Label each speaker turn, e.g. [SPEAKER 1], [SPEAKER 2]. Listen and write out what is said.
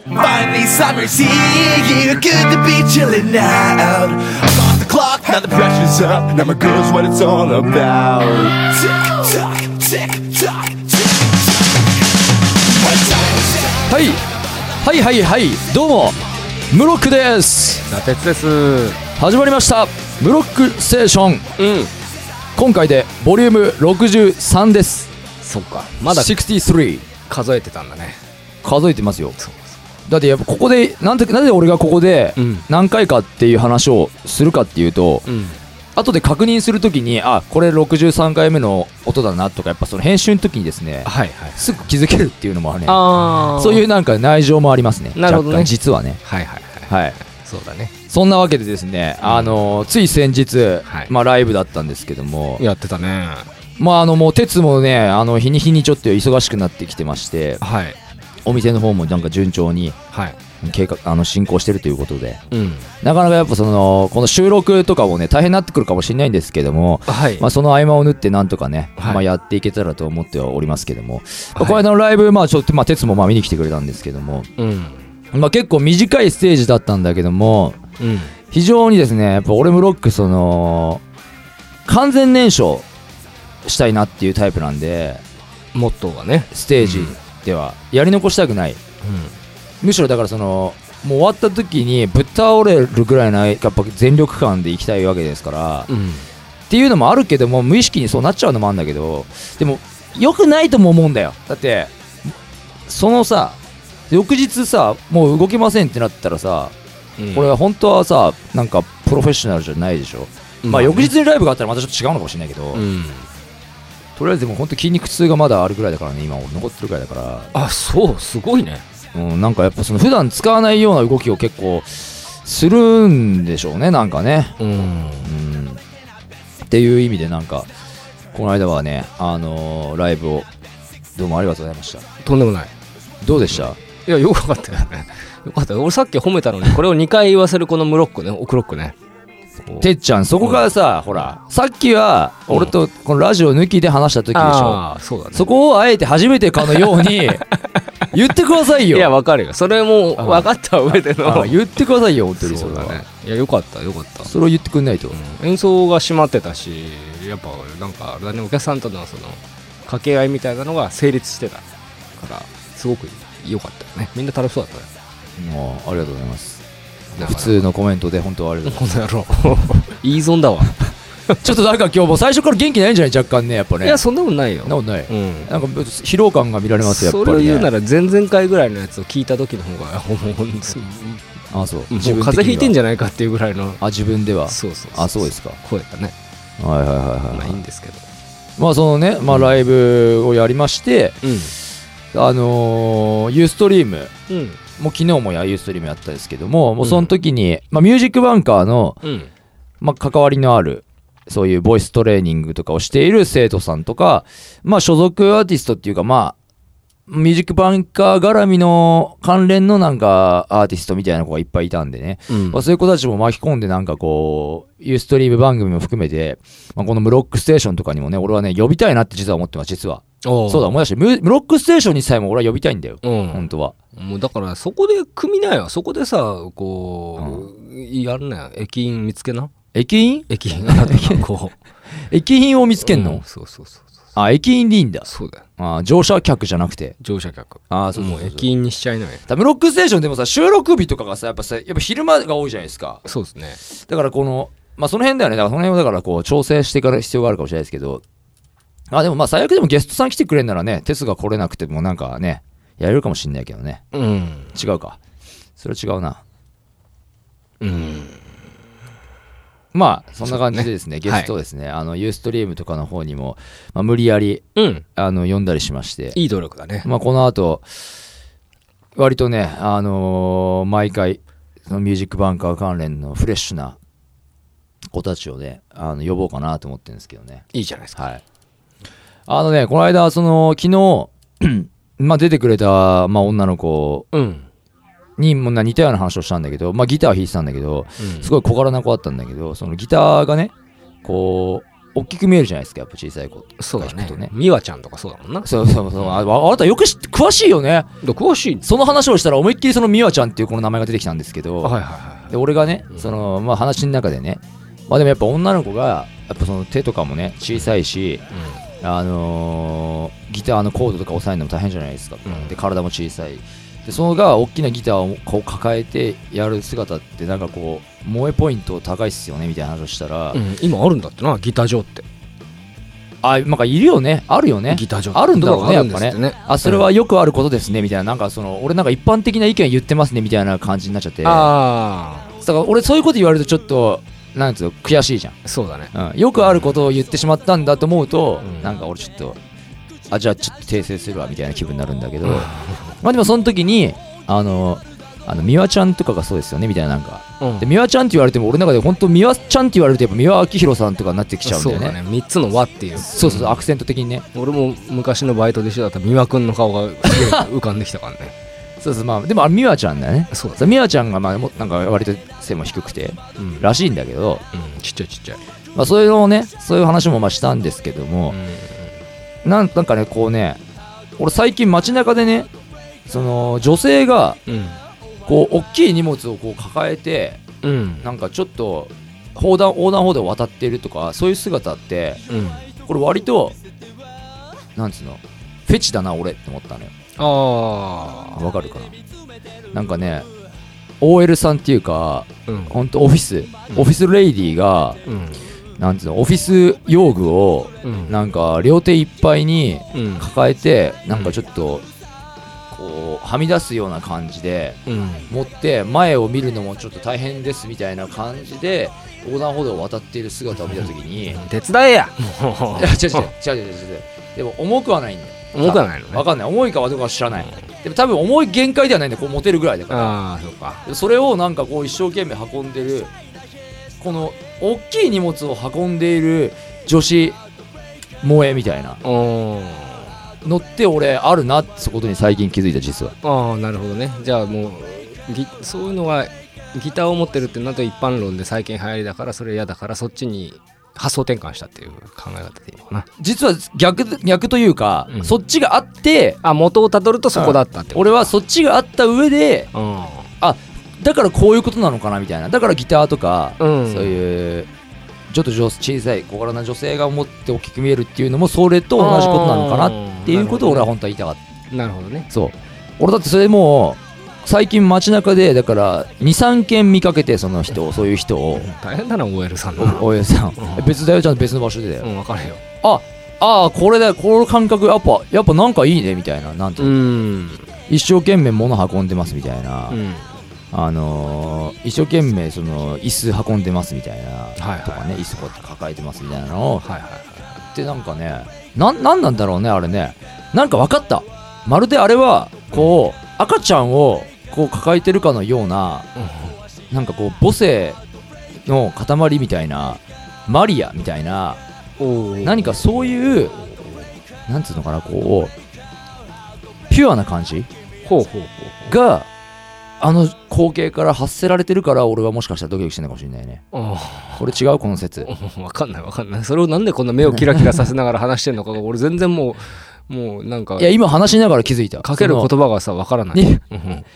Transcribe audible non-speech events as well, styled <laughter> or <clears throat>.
[SPEAKER 1] Finally, summer's here. Good to be chilling out. I'm off the clock, now the pressure's up. Now my girl's what it's all about. Tick tock, tick tock, tick tock. What time is it?
[SPEAKER 2] はい、はいはいはいどうもムロックです
[SPEAKER 3] な鉄です
[SPEAKER 2] 始まりましたムロックステーション、今回でボリューム63です
[SPEAKER 3] そっかまだ
[SPEAKER 2] 63
[SPEAKER 3] 数えてたんだね
[SPEAKER 2] 数えてますよだってやっぱここでなんてなぜ俺がここで
[SPEAKER 3] ん
[SPEAKER 2] 何回かっていう話をするかっていうと、
[SPEAKER 3] ん
[SPEAKER 2] 後で確認するときにあこれ63回目の音だなとかやっぱその編集の時にですね
[SPEAKER 3] はいはい
[SPEAKER 2] すぐ気づけるっていうのもあるね
[SPEAKER 3] あ
[SPEAKER 2] そういうなんか内情もありますね
[SPEAKER 3] なるほどね
[SPEAKER 2] 若干実はね
[SPEAKER 3] はいはいはい
[SPEAKER 2] はい
[SPEAKER 3] そうだね
[SPEAKER 2] そんなわけでですね、あのつい先日、
[SPEAKER 3] はい
[SPEAKER 2] まあ、ライブだったんですけども、
[SPEAKER 3] やってたね
[SPEAKER 2] まあ、あのもう鉄もねあの日に日にちょっと忙しくなってきてまして
[SPEAKER 3] はい
[SPEAKER 2] お店の方もなんか順調に
[SPEAKER 3] はい
[SPEAKER 2] 計画あの進行してるということで
[SPEAKER 3] うん
[SPEAKER 2] なかなかやっぱそのこの収録とかもね大変になってくるかもしれないんですけども、
[SPEAKER 3] はい
[SPEAKER 2] まあ、その合間を縫ってなんとかね、
[SPEAKER 3] はい
[SPEAKER 2] まあ、やっていけたらと思ってはおりますけども、まあこの間のライブ、まあ、ちょっと、まあ、鉄もまあ見に来てくれたんですけども、
[SPEAKER 3] うん
[SPEAKER 2] まあ、結構短いステージだったんだけども
[SPEAKER 3] うん
[SPEAKER 2] 非常にですねやっぱ俺もロックその完全燃焼したいなっていうタイプなんで
[SPEAKER 3] モットーがね
[SPEAKER 2] ステージではやり残したくない、むしろだからそのもう終わった時にぶっ倒れるぐらいのやっぱ全力感でいきたいわけですから、
[SPEAKER 3] うん
[SPEAKER 2] っていうのもあるけども無意識にそうなっちゃうのもあるんだけどでも良くないとも思うんだよだってそのさ翌日さもう動けませんってなったらさ
[SPEAKER 3] うん
[SPEAKER 2] これは本当はさなんかプロフェッショナルじゃないでしょ、
[SPEAKER 3] うん
[SPEAKER 2] まあ翌日にライブがあったらまたちょっと違うのかもしれないけど、
[SPEAKER 3] うん
[SPEAKER 2] とりあえずでも本当筋肉痛がまだあるぐらいだからね今俺残ってるぐらいだか
[SPEAKER 3] あそうすごいね
[SPEAKER 2] ら、うん、なんかやっぱその普段使わないような動きを結構するんでしょうねなんかね、
[SPEAKER 3] うん
[SPEAKER 2] うん、っていう意味でなんかこの間はねあのーライブをどうもありがとうございました
[SPEAKER 3] とんでもない
[SPEAKER 2] どうでした、
[SPEAKER 3] いやよくわかったよねよかったよ俺さっき褒めたのにこれを2回言わせるこのムロックねオクロックね
[SPEAKER 2] てっちゃんそこからさ、ほらさっきは俺とこのラジオ抜きで話した時でしょ、
[SPEAKER 3] あーそうだね
[SPEAKER 2] そこをあえて初めてかのよう
[SPEAKER 3] <laughs>
[SPEAKER 2] に言ってください
[SPEAKER 3] い
[SPEAKER 2] よ。
[SPEAKER 3] やわかるよそれも分かった上で
[SPEAKER 2] あ
[SPEAKER 3] の
[SPEAKER 2] 言ってくださいよ、本当にそ
[SPEAKER 3] そ
[SPEAKER 2] れ
[SPEAKER 3] う
[SPEAKER 2] は
[SPEAKER 3] だねいやよかったよかった
[SPEAKER 2] それを言ってくんないと。
[SPEAKER 3] 演奏が閉まってたしやっぱなんかあれだねお客さんとのその掛け合いみたいなのが成立してたからすごく良かったよねみんな楽しそうだったね
[SPEAKER 2] もう、ありがとうございます。
[SPEAKER 3] だから
[SPEAKER 2] 普通のコメントで本当ありがとうござい
[SPEAKER 3] この野郎 <laughs> いい損だわ、
[SPEAKER 2] ます。 <laughs> ちょっとなんか今日もう最初から元気ないんじゃない若干ね、やっぱね。
[SPEAKER 3] いやそんなことないよ
[SPEAKER 2] そんなことない。
[SPEAKER 3] うん
[SPEAKER 2] なんか疲労感が見られますよ、や
[SPEAKER 3] そ
[SPEAKER 2] っぱ
[SPEAKER 3] れを
[SPEAKER 2] り、ね。
[SPEAKER 3] 言うなら前々回ぐらいのやつを聞いた時の方がもうもう
[SPEAKER 2] あそう。
[SPEAKER 3] 風邪ひいてん
[SPEAKER 2] ゃ
[SPEAKER 3] じゃないかっていうぐらいの
[SPEAKER 2] あ、自分では。
[SPEAKER 3] そうそう
[SPEAKER 2] あ、そうですか。
[SPEAKER 3] 声がね
[SPEAKER 2] はいはいはい
[SPEAKER 3] ま
[SPEAKER 2] は
[SPEAKER 3] あ
[SPEAKER 2] い。
[SPEAKER 3] いいんですけど
[SPEAKER 2] まあそのね、まあライブをやりまして、
[SPEAKER 3] う
[SPEAKER 2] あのー、ユーストリーム。
[SPEAKER 3] んうん
[SPEAKER 2] もう昨日もやユーストリームやったんですけども、もうその時に、まあ、ミュージックバンカーの、
[SPEAKER 3] うん
[SPEAKER 2] まあ、関わりのある、そういうボイストレーニングとかをしている生徒さんとか、まあ、所属アーティストっていうか、まあ、ミュージックバンカー絡みの関連のなんかアーティストみたいな子がいっぱいいたんでね、
[SPEAKER 3] うん
[SPEAKER 2] まあ、そういう子たちも巻き込んでなんかこう、ユーストリーム番組も含めて、まあ、このムロックステーションとかにもね、俺はね、呼びたいなって実は思ってます、実は。
[SPEAKER 3] おう
[SPEAKER 2] そうだ、思い出して、ムムロックステーションにさえも俺は呼びたいんだよ、
[SPEAKER 3] うん
[SPEAKER 2] 本当は。
[SPEAKER 3] もうだからそこで組みなよそこでさこう、やるなよ駅員見つけな
[SPEAKER 2] 駅員
[SPEAKER 3] 駅員あなたがこう
[SPEAKER 2] 駅員を見 <laughs> つけんの、
[SPEAKER 3] うんそうそうそうそう
[SPEAKER 2] あ、駅員でいいんだ。
[SPEAKER 3] そうだよ
[SPEAKER 2] あ乗車客じゃなくて。
[SPEAKER 3] 乗車客
[SPEAKER 2] あそうそう
[SPEAKER 3] も
[SPEAKER 2] そうう
[SPEAKER 3] 駅員にしちゃいなよ
[SPEAKER 2] ダムロックステーションでもさ、収録日とかがさ、やっぱさ、やっぱ昼間が多いじゃないですか。
[SPEAKER 3] そうですね
[SPEAKER 2] だからこの、まあその辺だよね。だからその辺をだからこう、調整していから必要があるかもしれないですけど。あ、でもまあ最悪でもゲストさん来てくれんならね、テスが来れなくてもなんかね、やれるかもしんないけどね。
[SPEAKER 3] うん
[SPEAKER 2] 違うか。それは違うな。
[SPEAKER 3] うん
[SPEAKER 2] まあ、そんな感じでですね、
[SPEAKER 3] そ
[SPEAKER 2] ゲ
[SPEAKER 3] うね
[SPEAKER 2] ストをですね、あの、ユーストリームとかの方にも、まあ無理やり、
[SPEAKER 3] うん
[SPEAKER 2] あの、呼んだりしまして。
[SPEAKER 3] いい努力だね
[SPEAKER 2] まあ、この後、割とね、あのー毎回、そのミュージックバンカー関連のフレッシュな子たちをね、あの呼ぼうかなと思ってるんですけどね。
[SPEAKER 3] いいじゃないですか
[SPEAKER 2] はい。あのね、この間、その、昨日、 <clears throat> まあ、出てくれた、まあ、女の子
[SPEAKER 3] うん
[SPEAKER 2] にもな似たような話をしたんだけど、まあ、ギター弾いてたんだけど、
[SPEAKER 3] うん
[SPEAKER 2] すごい小柄な子だったんだけど、そのギターがね、こう、大きく見えるじゃないですか、やっぱ小さい子。
[SPEAKER 3] そうだ
[SPEAKER 2] 聞
[SPEAKER 3] ね
[SPEAKER 2] くとね
[SPEAKER 3] 美和ちゃんとかそうだもんな
[SPEAKER 2] そうそうそう。ああなたよく知って詳しいよね。
[SPEAKER 3] 詳しい
[SPEAKER 2] その話をしたら思いっきりそのミワちゃんっていうこの名前が出てきたんですけど、
[SPEAKER 3] はいはいは
[SPEAKER 2] で俺がね、そのまあ、話の中でね、まあ、でもやっぱ女の子がやっぱその手とかもね小さいし、
[SPEAKER 3] い
[SPEAKER 2] あのーギターのコードとか押さえるのも大変じゃないですか、
[SPEAKER 3] うん
[SPEAKER 2] で体も小さいでそのが大きなギターをこう抱えてやる姿ってなんかこう萌えポイント高いっすよねみたいな話をしたら、
[SPEAKER 3] うん、うん今あるんだってなギター場って
[SPEAKER 2] あなんかいるよねあるよね
[SPEAKER 3] ギター場
[SPEAKER 2] あるんだろうね
[SPEAKER 3] ギタ
[SPEAKER 2] や
[SPEAKER 3] ー
[SPEAKER 2] っ
[SPEAKER 3] 場が
[SPEAKER 2] ぱ
[SPEAKER 3] あるんで
[SPEAKER 2] ね
[SPEAKER 3] すってね
[SPEAKER 2] あそれはよくあることですねみたいななんかその俺なんか一般的な意見言ってますねみたいな感じになっちゃって
[SPEAKER 3] あ
[SPEAKER 2] だから俺そういうこと言われるとちょっとなんつうの悔しいじゃん
[SPEAKER 3] あそうだね
[SPEAKER 2] うん、よくあることを言ってしまったんだと思うと、
[SPEAKER 3] うん
[SPEAKER 2] なんか俺ちょっとあじゃあちょっと訂正するわみたいな気分になるんだけど、まあでもその時にあのあの美和ちゃんとかがそうですよねみたいななんか
[SPEAKER 3] うん
[SPEAKER 2] で美和ちゃんって言われても俺の中で本当美和ちゃんって言われるとやっぱ美輪明宏さんとかになってきちゃうん
[SPEAKER 3] そ
[SPEAKER 2] だ
[SPEAKER 3] う
[SPEAKER 2] よね
[SPEAKER 3] だね3つの輪っていう
[SPEAKER 2] そうそうそうアクセント的にね
[SPEAKER 3] 俺も昔のバイトで一緒だった美和くんの顔がすげえ浮かんできたからね
[SPEAKER 2] そうそうまあでもあれ美和ちゃんだよね
[SPEAKER 3] <laughs> そうだ
[SPEAKER 2] そう美和ちゃんがまあもなんか割と背も低くて
[SPEAKER 3] うん
[SPEAKER 2] らしいんだけど、
[SPEAKER 3] うんちっちゃいちっちゃい
[SPEAKER 2] まあ、そういうのをねそういう話もまあしたんですけども、なんなんかねこうね俺最近街中でねその女性が
[SPEAKER 3] うん
[SPEAKER 2] こう大きい荷物をこう抱えて
[SPEAKER 3] うん
[SPEAKER 2] なんかちょっと横断横断歩道を渡っているとかそういう姿って
[SPEAKER 3] うん
[SPEAKER 2] これ割となんつうのフェチだな俺って思ったのよ
[SPEAKER 3] あ
[SPEAKER 2] わかるかななんかね OL さんっていうか
[SPEAKER 3] あうん
[SPEAKER 2] ほんとオフィス
[SPEAKER 3] うん
[SPEAKER 2] オフィスレイディーが
[SPEAKER 3] うん
[SPEAKER 2] なんつうのオフィス用具を
[SPEAKER 3] うん
[SPEAKER 2] なんか両手いっぱいに
[SPEAKER 3] うん
[SPEAKER 2] 抱えてなんかちょっとこうはみ出すような感じで
[SPEAKER 3] うん
[SPEAKER 2] 持って前を見るのもちょっと大変ですみたいな感じで横断歩道を渡っている姿を見た時にい <laughs> や
[SPEAKER 3] 手伝えや
[SPEAKER 2] 違う違う違う違う違う違うでも重くはないんだよ
[SPEAKER 3] 重くはないのね
[SPEAKER 2] 分かんない重いかはどうかは知らないでも多分重い限界ではないんだよこう持てるぐらいだか
[SPEAKER 3] ああそうから
[SPEAKER 2] それをなんかこう一生懸命運んでるこの大きい荷物を運んでいる女子萌えみたいな
[SPEAKER 3] おー
[SPEAKER 2] 乗って俺あるなってことに最近気づいた実は
[SPEAKER 3] ああなるほどねじゃあもうギそういうのがギターを持ってるってなんと一般論で最近流行りだからそれ嫌だからそっちに発想転換したっていう考え方でいいのかな
[SPEAKER 2] 実は逆逆というか、
[SPEAKER 3] うん
[SPEAKER 2] そっちがあって
[SPEAKER 3] あ元をたどるとそこだったってこと
[SPEAKER 2] 俺はそっちがあった上で
[SPEAKER 3] うん
[SPEAKER 2] あだからこういうことなのかなみたいなだからギターとか、
[SPEAKER 3] うん
[SPEAKER 2] そういうちょっと女小さい小柄な女性が持って大きく見えるっていうのもそれと同じことなのかなっていうことを俺は本当は言いたかった、
[SPEAKER 3] なるほどね
[SPEAKER 2] そう俺だってそれもう最近街中でだから23件見かけてその人をそういう人を
[SPEAKER 3] 大変だな OL さんの
[SPEAKER 2] お大江さん
[SPEAKER 3] うん
[SPEAKER 2] 別だよちゃんと別の場所でだよ
[SPEAKER 3] うん分かるよ
[SPEAKER 2] あああこれだよこの感覚やっぱやっぱなんかいいねみたいななんていうの
[SPEAKER 3] ん
[SPEAKER 2] 一生懸命物運んでますみたいな、
[SPEAKER 3] うん
[SPEAKER 2] あのー一生懸命その椅子運んでますみたいな、
[SPEAKER 3] はい
[SPEAKER 2] とかね椅子こうやって抱えてますみたいなのを
[SPEAKER 3] はいはいは
[SPEAKER 2] ってなんかねなんなんなんだろうねあれねなんか分かったまるであれはこう赤ちゃんをこう抱えてるかのようない
[SPEAKER 3] うん
[SPEAKER 2] なんかこう母性の塊みたいなマリアみたいな何かそういうなんつうのかなこうピュアな感じ
[SPEAKER 3] ほうほうほうほ
[SPEAKER 2] があの光景から発せられてるから俺はもしかしたらドキドキしてるのかもしれないね
[SPEAKER 3] ううん
[SPEAKER 2] これ違うこの
[SPEAKER 3] <laughs>
[SPEAKER 2] 説
[SPEAKER 3] 分かんない分かんないそれをなんでこんな目をキラキラさせながら話してんのかが俺全然もうもうなんか
[SPEAKER 2] いや今話しながら気づいた
[SPEAKER 3] かける言葉がさ分からない、
[SPEAKER 2] に
[SPEAKER 3] うん
[SPEAKER 2] その